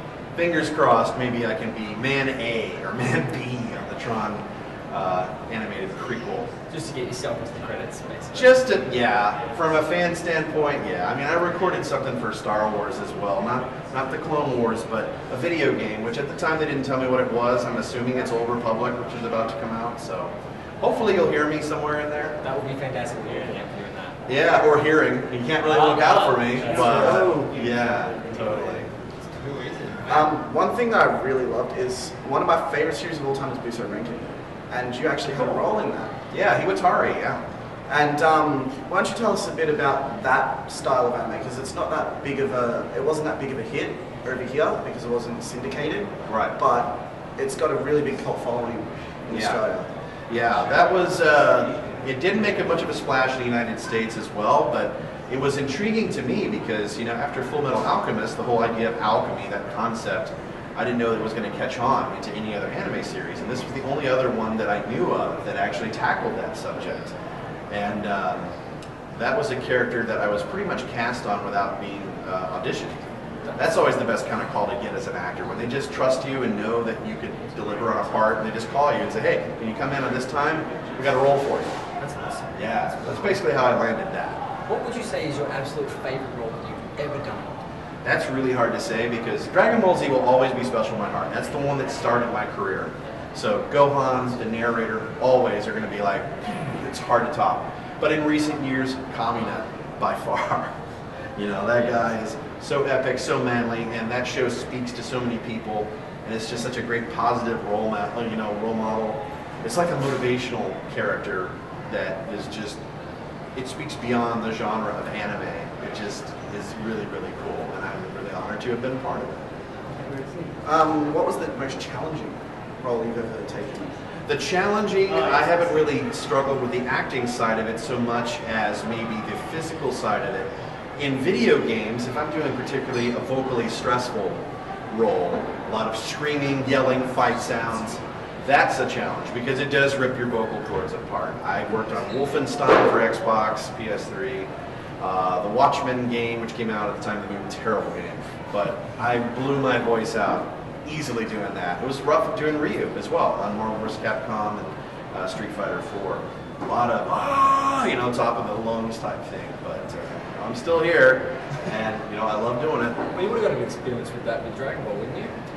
fingers crossed, maybe I can be Man A or Man B on the Tron uh, animated prequel. Just to get yourself into the credits, basically. Just to, yeah, from a fan standpoint, yeah. I mean, I recorded something for Star Wars as well, not not the Clone Wars, but a video game, which at the time they didn't tell me what it was. I'm assuming it's Old Republic, which is about to come out. So hopefully you'll hear me somewhere in there. That would be fantastic. Yeah, yeah, doing that. Yeah, or hearing. You can't really look out for me, but yeah, totally. Who is it? Um, one thing that I really loved is one of my favorite series of all time is Buso Renkin, and you actually had a role in that. Yeah, Hiwatari. Yeah. And um, why don't you tell us a bit about that style of anime? Because it's not that big of a, it wasn't that big of a hit over here because it wasn't syndicated. Right. But it's got a really big cult following in Yeah. Australia. Yeah, that was. Uh, it didn't make a much of a splash in the United States as well, but it was intriguing to me because you know after Full Metal Alchemist, the whole idea of alchemy, that concept, I didn't know that it was going to catch on into any other anime series, and this was the only other one that I knew of that actually tackled that subject, and um, that was a character that I was pretty much cast on without being uh, auditioned. That's always the best kind of call to get as an actor when they just trust you and know that you could deliver on a part, and they just call you and say, "Hey, can you come in on this time? We got a role for you." Yeah, that's basically how I landed that. What would you say is your absolute favorite role that you've ever done? That's really hard to say because Dragon Ball Z will always be special in my heart. That's the one that started my career. So Gohan, the narrator, always are going to be like, it's hard to top. But in recent years, Kamina, by far. You know, that guy is so epic, so manly, and that show speaks to so many people. And it's just such a great positive role model, you know, role model. It's like a motivational character that is just it speaks beyond the genre of anime. It just is really, really cool, and I'm really honored to have been a part of it. Um, what was the most challenging role you've ever taken? The challenging, I haven't really struggled with the acting side of it so much as maybe the physical side of it. In video games, if I'm doing particularly a vocally stressful role, a lot of screaming, yelling, fight sounds, that's a challenge because it does rip your vocal cords apart. I worked on Wolfenstein for Xbox, PS3, uh, the Watchmen game, which came out at the time of the movie, terrible game, but I blew my voice out easily doing that. It was rough doing Ryu as well on Marvel vs. Capcom and uh, Street Fighter 4. A lot of ah, you know, top of the lungs type thing, but uh, I'm still here, and you know, I love doing it. Well, you would have got a good experience with that with Dragon Ball, wouldn't you?